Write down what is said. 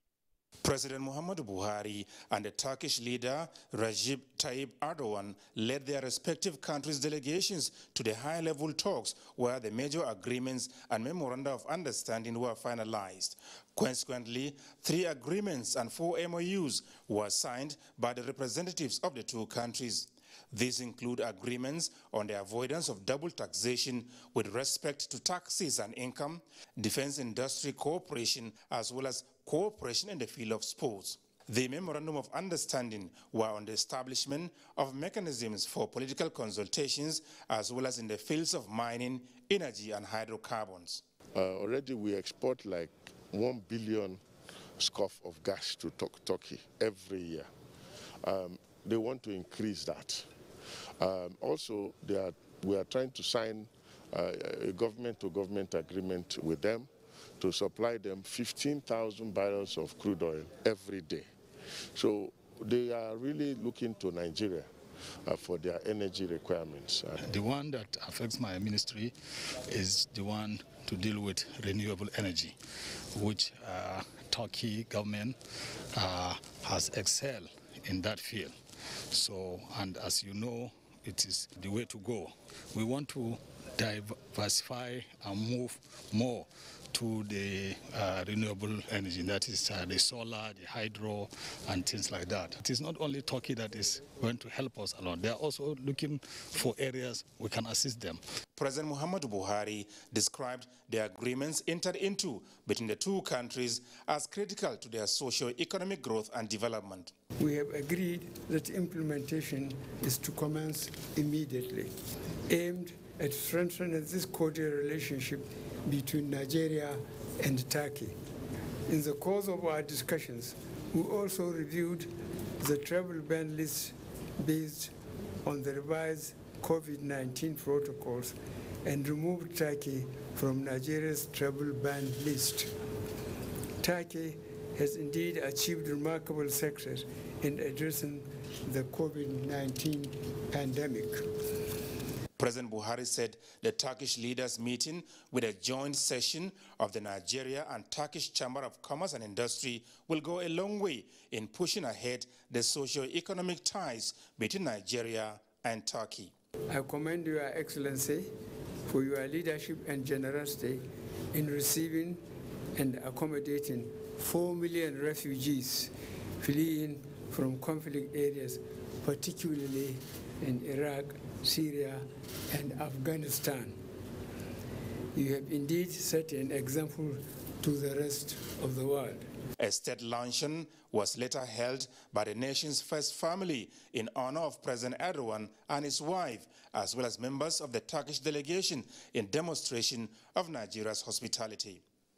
President Muhammadu Buhari and the Turkish leader Recep Tayyip Erdogan led their respective countries' delegations to the high-level talks where the major agreements and memoranda of understanding were finalized. Consequently, three agreements and four MOUs were signed by the representatives of the two countries. These include agreements on the avoidance of double taxation with respect to taxes and income, defense industry cooperation, as well as cooperation in the field of sports. The Memorandum of Understanding were on the establishment of mechanisms for political consultations as well as in the fields of mining, energy and hydrocarbons. Uh, already we export like 1 billion scoff of gas to Turkey every year. Um, they want to increase that. Um, also, are, we are trying to sign uh, a government-to-government -government agreement with them to supply them 15,000 barrels of crude oil every day. So they are really looking to Nigeria uh, for their energy requirements. The one that affects my ministry is the one to deal with renewable energy, which uh, Turkey government uh, has excelled in that field. So, and as you know, it is the way to go. We want to diversify and move more to the uh, renewable energy, that is uh, the solar, the hydro, and things like that. It is not only Turkey that is going to help us along. They are also looking for areas we can assist them. President Muhammadu Buhari described the agreements entered into between the two countries as critical to their socio-economic growth and development. We have agreed that implementation is to commence immediately, aimed at strengthening this cordial relationship between Nigeria and Turkey. In the course of our discussions, we also reviewed the travel ban list based on the revised COVID-19 protocols and removed Turkey from Nigeria's travel ban list. Turkey has indeed achieved remarkable success in addressing the COVID-19 pandemic. President Buhari said the Turkish leaders meeting with a joint session of the Nigeria and Turkish Chamber of Commerce and Industry will go a long way in pushing ahead the socio-economic ties between Nigeria and Turkey. I commend Your Excellency for your leadership and generosity in receiving and accommodating 4 million refugees fleeing from conflict areas, particularly in Iraq, Syria, and Afghanistan. You have indeed set an example to the rest of the world. A state luncheon was later held by the nation's first family in honor of President Erdogan and his wife, as well as members of the Turkish delegation in demonstration of Nigeria's hospitality.